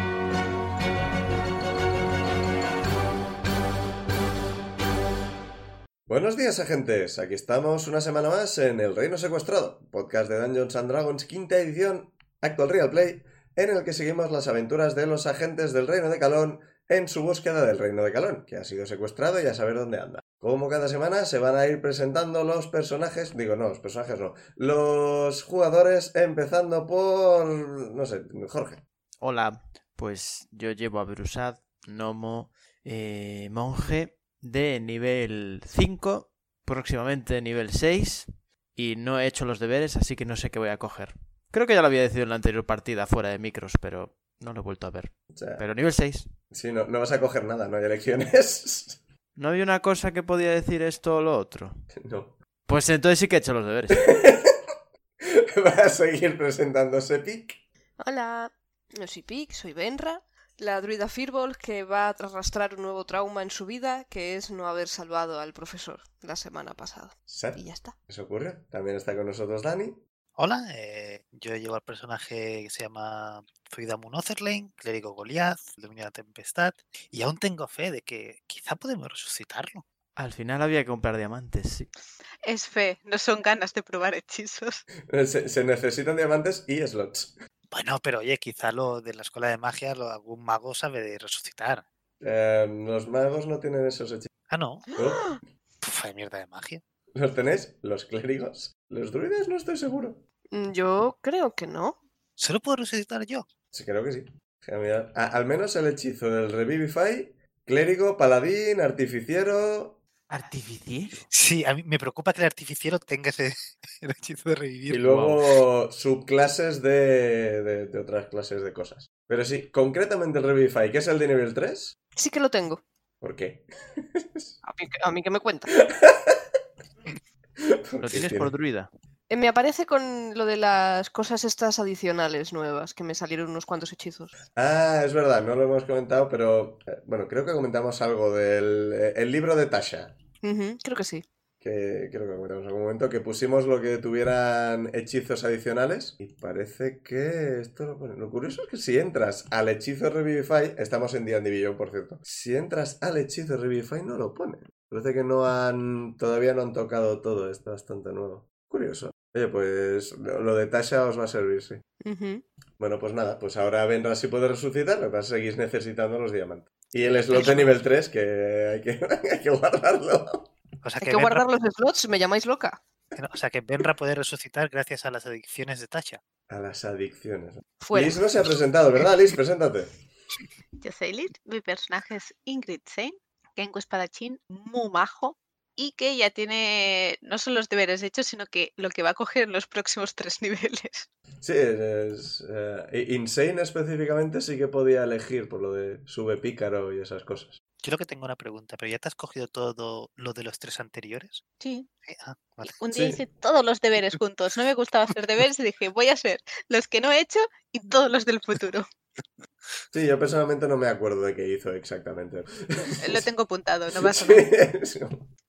Buenos días, agentes. Aquí estamos una semana más en El Reino Secuestrado, podcast de Dungeons and Dragons, quinta edición, Actual Real Play, en el que seguimos las aventuras de los agentes del Reino de Calón en su búsqueda del Reino de Calón, que ha sido secuestrado y a saber dónde anda. Como cada semana se van a ir presentando los personajes, digo no, los personajes no, los jugadores empezando por, no sé, Jorge. Hola, pues yo llevo a Brusad, gnomo, eh, monje de nivel 5, próximamente nivel 6, y no he hecho los deberes, así que no sé qué voy a coger. Creo que ya lo había decidido en la anterior partida fuera de micros, pero no lo he vuelto a ver. O sea, Pero nivel 6. sí, no, no vas a coger nada, no hay elecciones. ¿No había una cosa que podía decir esto o lo otro? no. Pues entonces sí que he hecho los deberes. Va a seguir presentándose Pic. Hola, yo soy Pic, soy Benra, la druida Firbol que va a arrastrar un nuevo trauma en su vida, que es no haber salvado al profesor la semana pasada. Seth, Y ya está. ¿Eso ocurre? También está con nosotros Dani. Hola, eh, yo llevo al personaje que se llama Zuidamun Otherlane, clérigo Goliath, dominio de la tempestad, y aún tengo fe de que quizá podemos resucitarlo. Al final había que comprar diamantes, sí. Es fe, no son ganas de probar hechizos. Eh, Se, se necesitan diamantes y slots. Bueno, pero oye, quizá lo de la escuela de magia lo, algún mago sabe de resucitar. Eh, los magos no tienen esos hechizos. Ah, no, ¿no? puf, hay mierda de magia. ¿Los tenéis? ¿Los clérigos? ¿Los druidas? No estoy seguro. Mm, Yo creo que no. ¿Solo puedo resucitar yo? Sí, creo que sí. Genial. A- al menos el hechizo del Revivify, clérigo, paladín, artificiero ¿Artificial? Sí, a mí me preocupa que el artificiero tenga ese el hechizo de y revivir. luego subclases de, de- de otras clases de cosas. Pero sí, concretamente el Revivify, que es el de nivel 3. Sí que lo tengo. ¿Por qué? A mí, a mí que me cuenta. Lo Porque tienes tiene- por druida. Eh, Me aparece con lo de las cosas estas adicionales nuevas, que me salieron unos cuantos hechizos. Ah, es verdad, no lo hemos comentado, pero eh, bueno, creo que comentamos algo del eh, el libro de Tasha, Ujú, creo que sí. que creo que comentamos en algún momento, que pusimos lo que tuvieran hechizos adicionales. Y parece que esto lo pone. Lo curioso es que si entras al hechizo Revivify, estamos en D&D Beyond, por cierto. Si entras al hechizo Revivify, no lo pone. Parece que no han. Todavía no han tocado todo, está bastante nuevo. Curioso. Oye, pues lo lo de Tasha os va a servir, sí. Ujú. Bueno, pues nada, pues ahora vendrá si puede resucitar, lo que pasa es que seguís necesitando los diamantes. Y Pues el slot de nivel 3, que hay que, hay que guardarlo. O sea Hay que, que Benra, guardar los slots, me llamáis loca. que no- o sea que Benra puede resucitar gracias a las adicciones de Tasha. A las adicciones. Fuera. Liz no se ha presentado, ¿verdad, Liz? Preséntate. Yo soy Lid, mi personaje es Ingrid Sein, Kenko espadachín, muy majo, y que ya tiene no solo los deberes hechos, sino que lo que va a coger en los próximos tres niveles. Sí, es, eh, Insane específicamente sí que podía elegir por lo de sube pícaro y esas cosas. Yo lo que tengo una pregunta, pero ¿ya te has cogido todo lo de los tres anteriores? Sí. Eh, ah, vale. Un día Sí. hice todos los deberes juntos. No me gustaba hacer deberes y dije, voy a hacer los que no he hecho y todos los del futuro. Sí, yo personalmente no me acuerdo de qué hizo exactamente. Eh, Lo tengo apuntado, no pasa Sí, nada. es como-